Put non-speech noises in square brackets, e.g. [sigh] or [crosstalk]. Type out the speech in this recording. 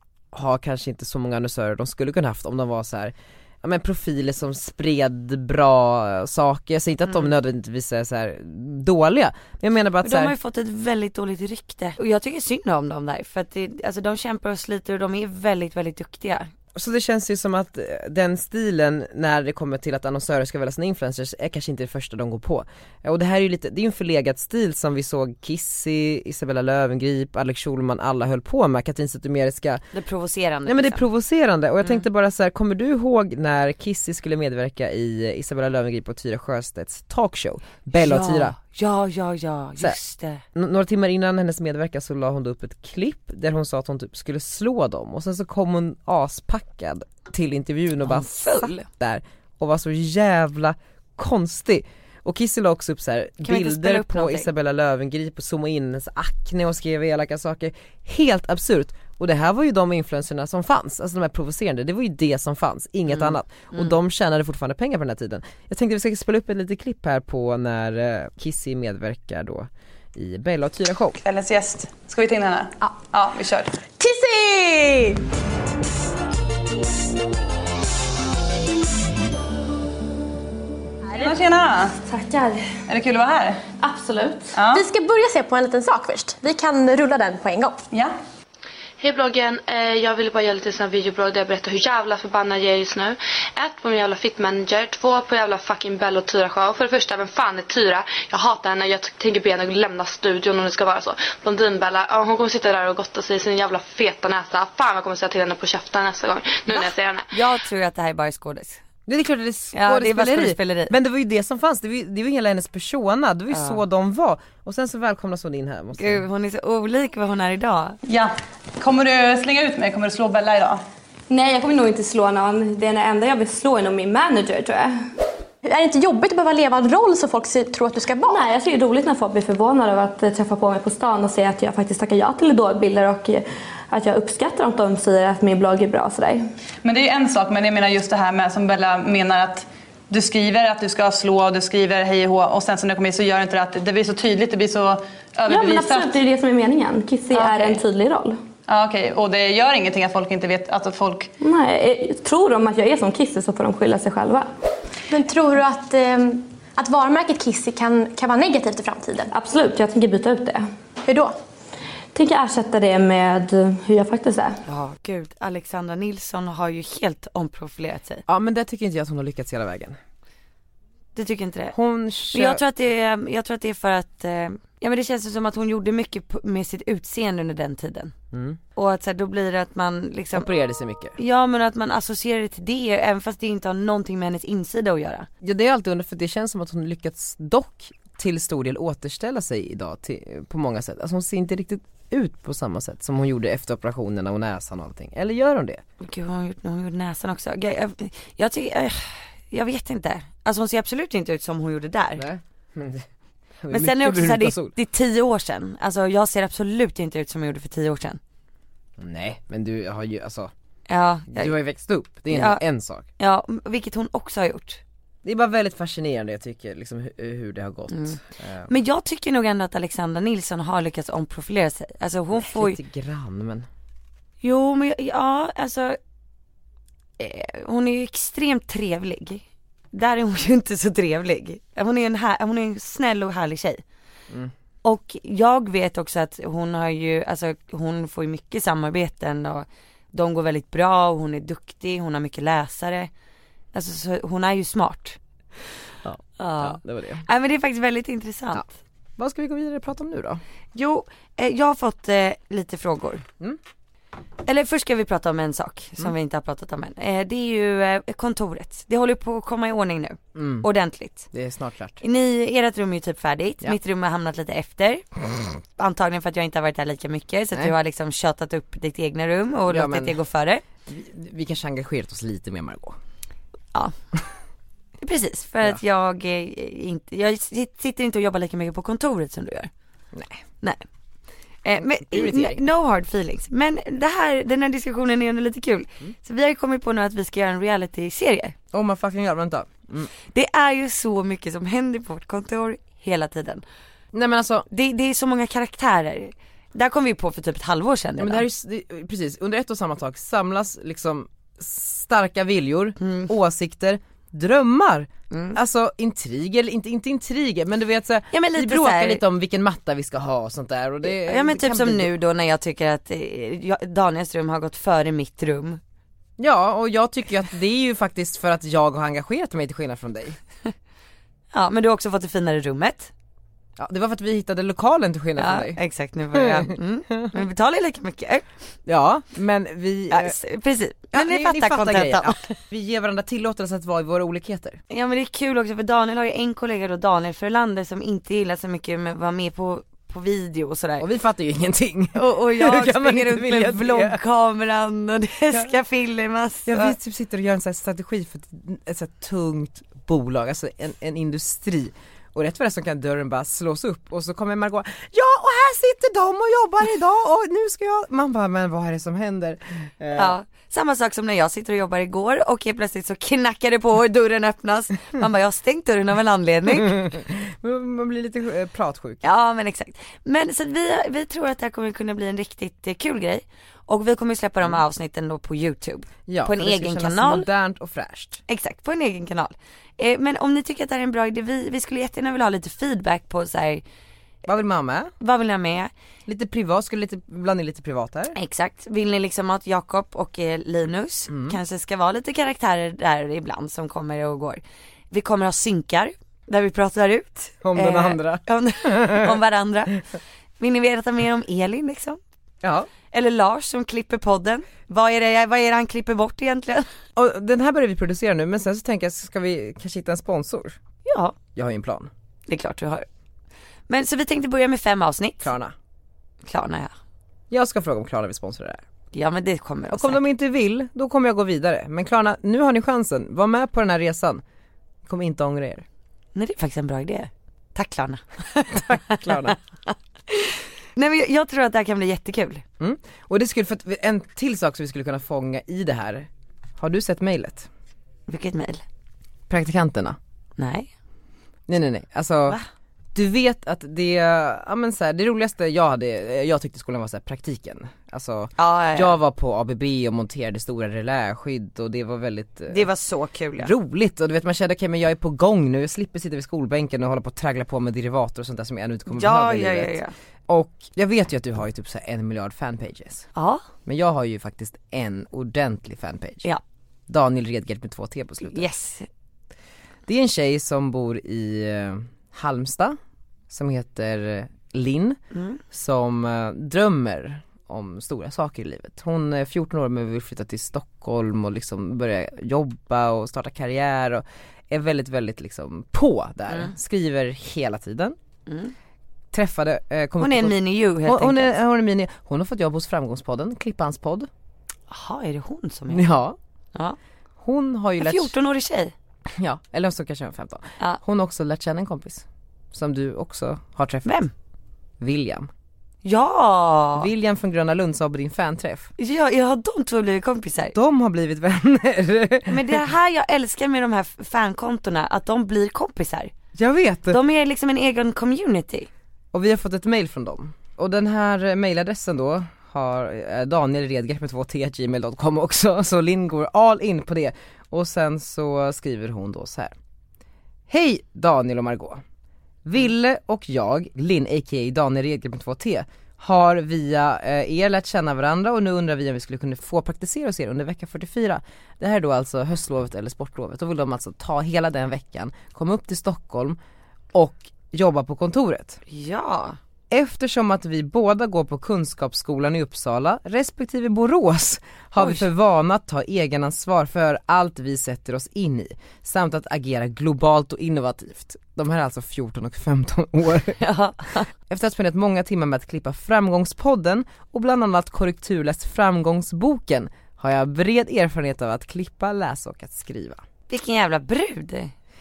har kanske inte så många annonsörer de skulle kunna haft om de var så här Ja men profiler som spred bra eh, saker, jag säger inte att de nödvändigtvis är så här dåliga Men jag menar bara att Mm. Men så de har här, ju fått ett väldigt dåligt rykte och jag tycker synd om dem där för att det, alltså de kämpar och sliter och de är väldigt, väldigt duktiga. så det känns ju som att eh, den stilen när det kommer till att annonsörer ska välja sina influencers är kanske inte det första de går på Eh, Och det här är ju lite, det är ju en förlegad stil som vi såg Kissy, Isabella Löwengrip, Alex Schulman, alla höll på med, Katrin Zytomierska Det är provocerande. Nej men det är liksom. Mm. provocerande och jag tänkte bara så här: kommer du ihåg när Kissy skulle medverka i Isabella Löwengrip och Tyra Sjöstedts talkshow? Bella och Tyra. Ja, ja, ja, Så här. just det. N- några timmar innan hennes medverkan så la hon då upp ett klipp där hon sa att hon typ skulle slå dem och sen så kom hon aspackad till intervjun och bara full? satt där och var så jävla konstig. Och Kissy la också upp så här vi inte spela bilder upp på någonting? Isabella Löwengrip och zoomade in hennes akne och skrev elaka saker. Helt absurt! Och det här var ju de influencerna som fanns, alltså de här provocerande, det var ju det som fanns, inget Mm. annat. Och de tjänade fortfarande pengar på den här tiden. Jag tänkte vi ska spela upp ett litet klipp här på när eh, Kissy medverkar då i Bella och Tyra show. Kvällens gäst. Ska vi ta in henne? Ja. Ja, vi kör. Kissy! Tjena, tjena! Tackar. Är det kul att vara här? Absolut. Ja. Vi ska börja se på en liten sak först. Vi kan rulla den på en gång. Ja. Hej bloggen, eh, jag ville bara göra lite sån här videoblogg där jag berättar hur jävla förbannad jag är just nu. Ett på min jävla fitmanager, två på jävla fucking Bella och Tyra show. För det första, vem fan är Tyra? Jag hatar henne, jag t- tänker be henne lämna studion om det ska vara så. Blondinbella, ja, hon kommer sitta där och gotta sig i sin jävla feta näsa. Fan vad jag kommer säga till henne på käften nästa gång. Nu när jag ser henne. Jag tror att det här är bara skådis. Det är klart att det är Ja, det är bara skådespeleri. skådespeleri. Men det var ju det som fanns, det var ju, det var ju hela hennes persona, det var ju så de var. Och sen så välkomnas hon in här. Måste jag- Gud, hon är så olik vad hon är idag. Ja. Kommer du slänga ut mig? Kommer du slå Bella idag? Nej, jag kommer nog inte slå någon. Den enda jag vill slå är nog min manager tror jag. Är det inte jobbigt att behöva leva en roll som folk ser- tror att du ska vara? Nej, jag tycker det är roligt när folk blir förvånade över att eh, träffa på mig på stan och säga att jag faktiskt tackar ja till idolbilder och eh, att jag uppskattar om de säger att min blogg är bra och sådär. Men det är ju en sak, men jag menar just det här med som Bella menar att du skriver att du ska slå och du skriver hej och hå och sen så när du kommer in så gör du inte det att det blir så tydligt, det blir så Ja men överbevisat. absolut, det är det som är meningen. Kissy är en tydlig roll. Ja, okej. Och det gör ingenting att folk inte vet, alltså att folk... Nej, eh, tror de att jag är som Kissy så får de skylla sig själva. Men tror du att, ehm, att varumärket Kissy kan, kan vara negativt i framtiden? Absolut, jag tänker byta ut det. Hur då? Tänker ersätta det med eh, hur jag faktiskt är. Ja, gud. Alexandra Nilsson har ju helt omprofilerat sig. Ja men där tycker inte jag att hon har lyckats hela vägen. Du tycker inte det? Hon Men jag kör... tror att det är, jag tror att det är för att, eh, ja men det känns ju som att hon gjorde mycket p- med sitt utseende under den tiden. Mm. Och att så här, då blir det att man liksom opererade sig mycket. Ja men att man associerar det till det även fast det inte har någonting med hennes insida att göra. Ja det är alltid undrat för det känns som att hon lyckats dock till stor del återställa sig idag till, på många sätt. Alltså hon ser inte riktigt ut på samma sätt som hon gjorde efter operationerna och näsan och allting? Eller gör hon det? Gud vad hon gjort, hon gjorde näsan också. Jag, jag, jag tycker, eh, jag vet inte. Alltså hon ser absolut inte ut som hon gjorde där. Nej. Men, Men sen är det också såhär, det, det är tio år sedan. Alltså jag ser absolut inte ut som jag gjorde för tio år sedan. Nej men du har ju, alltså, Ja, du har ju växt upp, det är en, Ja. en sak ja vilket hon också har gjort. Det är bara väldigt fascinerande jag tycker liksom hur, hur det har gått Eh, Men jag tycker nog ändå att Alexandra Nilsson har lyckats omprofilera sig. Alltså hon får ju, Lite grann men, jo men jag- ja alltså, eh, hon är ju extremt trevlig. Där är hon ju inte så trevlig. Hon är en, här, hon är en snäll och härlig tjej. Mm. Och jag vet också att hon har ju, alltså hon får ju mycket samarbeten och de går väldigt bra och hon är duktig, hon har mycket läsare. Alltså så hon är ju smart. Ja. ja. ja det var det Nej men det är faktiskt väldigt intressant. Ja. Vad ska vi gå vidare och prata om nu då? Jo, eh, jag har fått eh, lite frågor. Mm. Eller först ska vi prata om en sak som vi inte har pratat om än. Eh, det är ju eh, kontoret. Det håller på att komma i ordning nu. Mm. Ordentligt. Det är snart klart Ni, ert rum är ju typ färdigt. Ja. Mitt rum har hamnat lite efter. Antagligen för att jag inte har varit där lika mycket. Så att Nej. du har liksom tjötat upp ditt egna rum och Ja, låtit men- det gå före. Vi, vi kanske engagerat oss lite mer Margot Precis, för Ja. att jag, eh, inte, jag sit- sitter inte och jobbar lika mycket på kontoret som du gör. Nej. Nej. Eh, men, Prioritering. no hard feelings. Men det här, den här diskussionen är ändå lite kul. Mm. Så vi har ju kommit på nu att vi ska göra en reality-serie. Oh my fucking god, vänta mm. Det är ju så mycket som händer på vårt kontor hela tiden. Nej men alltså, Det, det är så många karaktärer. Där kom vi på för typ ett halvår sedan ja, men redan. det här är, s- det, precis, under ett och samma tak samlas liksom starka viljor, Mm. åsikter, drömmar Alltså intriger, inte, inte intriger men du vet så här, Ja, men vi lite bråkar så här- lite om vilken matta vi ska ha och sånt där och det Ja men det typ kan som bli- nu då när jag tycker att eh, jag- Daniels rum har gått före mitt rum. Ja och jag tycker ju att det är ju faktiskt för att jag har engagerat mig till skillnad från dig Ja men du har också fått det finare rummet. Ja, det var för att vi hittade lokalen till skillnad Ja, från dig. exakt nu [laughs] börjar jag. Mm. Men vi betalar ju lika mycket. Ja, men vi... Ja, eh, s- precis, ja, men ni, fattar grejen. kontentan. Ja. Vi ger varandra tillåtelse att vara i våra olikheter. [laughs] Ja men det är kul också för Daniel har ju en kollega då, Daniel Frölander som inte gillar så mycket med att vara med på, på video och sådär. Och vi fattar ju ingenting. Och, och [laughs] Hur jag kan man springer inte runt vilja med det? vloggkameran och det ska filmas. Jag vi typ sitter och gör en sån här strategi för ett- ett så här tungt bolag, alltså en, en industri. Och rätt vad det är så kan dörren bara slås upp och så kommer Margot Ja och här sitter de och jobbar idag och nu ska jag Man bara men vad är det som händer? Eh, Ja, samma sak som när jag sitter och jobbar igår och helt plötsligt så knackar det på och dörren öppnas. Man bara, jag har stängt dörren av en anledning. man- Man blir lite eh, pratsjuk. Ja men exakt. Men så att vi, vi tror att det här kommer kunna bli en riktigt eh, kul grej. Och vi kommer ju släppa de här avsnitten då på youtube. Mm. Ja, På en för det ska egen kännas kanal. Modernt och fräscht. Exakt, på en egen kanal. Eh, men om ni tycker att det här är en bra idé, vi, vi skulle jättegärna vilja ha lite feedback på så här, Vad vill mamma? vad vill ni ha med? Lite privat, skulle lite, blanda in lite privat här. Exakt, vill ni liksom att Jakob och eh, Linus Mm. kanske ska vara lite karaktärer där ibland som kommer och går. Vi kommer ha synkar där vi pratar ut. Eh, Om den andra. Om, [laughs] om varandra. Vill ni veta mer om Elin liksom? Ja. Eller Lars som klipper podden. Vad är det, vad är det han klipper bort egentligen? Och den här börjar vi producera nu men sen så tänker jag, ska vi kanske hitta en sponsor? Ja, Jag har ju en plan, det är klart du har. Men så vi tänkte börja med fem avsnitt. Klarna. Klarna ja. Jag ska fråga om Klarna vill sponsra det här. Ja men det kommer Och om de inte vill, då kommer jag gå vidare. Men Klarna, nu har ni chansen. Var med på den här resan. Ni kommer inte ångra er. Nej det är faktiskt en bra idé. Tack Klarna. Klarna. [laughs] Nej men jag, jag tror att det här kan bli jättekul. [laughs] Och det skulle, för att vi- en till sak som vi skulle kunna fånga i det här. Har du sett mejlet? Vilket mejl? Praktikanterna. Nej. Nej nej nej, alltså Du vet att det, ja men så här, det roligaste jag hade, jag tyckte skolan var så här, praktiken. Alltså, Ja, ja, ja. jag var på ABB och monterade stora reläskydd och det var väldigt eh, Det var så kul ja. roligt och du vet man kände okej men jag är på gång nu, jag slipper sitta vid skolbänken och hålla på och traggla på med derivater och sånt där som jag ännu inte kommer Ja, behöva i ja, ja, livet. ja. Och jag vet ju att du har ju typ så här en miljard fanpages, Ja, men jag har ju faktiskt en ordentlig fanpage. ja. Daniel Redgert med två T på slutet. Yes. Det är en tjej som bor i eh, Halmstad som heter eh, Linn Mm. som eh, drömmer om stora saker i livet. Hon är 14 år men vill flytta till Stockholm och liksom börja jobba och starta karriär Mm. och är väldigt väldigt liksom på där. Skriver hela tiden. träffade, eh, kom Hon upp är en på- mini-you helt hon, hon, enkelt. är, hon är mini, hon har fått jobb hos Framgångspodden, Klippans podd. Jaha, är det hon som är? Ja. Mm. Ja. Hon har ju En lärt 14-årig tjej. ja, eller så kanske hon är 15. Ja. Hon har också lärt känna en kompis. Som du också har träffat. Vem? William. Ja! William från Gröna Lund sa på din fanträff. Ja, jag har de två blivit kompisar. De har blivit vänner. [laughs] Men det är här jag älskar med de här f- fankontona, att de blir kompisar. Jag vet. De är liksom en egen community. Och vi har fått ett mail från dem. Och den här eh, mailadressen då har eh, Daniel Redgert med 2 t gmail.com också, så Linn går all in på det. Och sen så skriver hon då så här. Hej Daniel och Margot. Ville och jag, Linn a.k.a. Daniel Redgert med 2 t har via eh, er lärt känna varandra och nu undrar vi om vi skulle kunna få praktisera hos er under vecka 44. Det här är då alltså höstlovet eller sportlovet. Då vill de alltså ta hela den veckan, komma upp till Stockholm och jobba på kontoret. Ja. Eftersom att vi båda går på Kunskapsskolan i Uppsala respektive Borås har vi för vana att ta egenansvar för allt vi sätter oss in i samt att agera globalt och innovativt. De här är alltså 14 och 15 år. ja. Efter att ha spenderat många timmar med att klippa Framgångspodden och bland annat korrekturläst Framgångsboken har jag bred erfarenhet av att klippa, läsa och att skriva. Vilken jävla brud.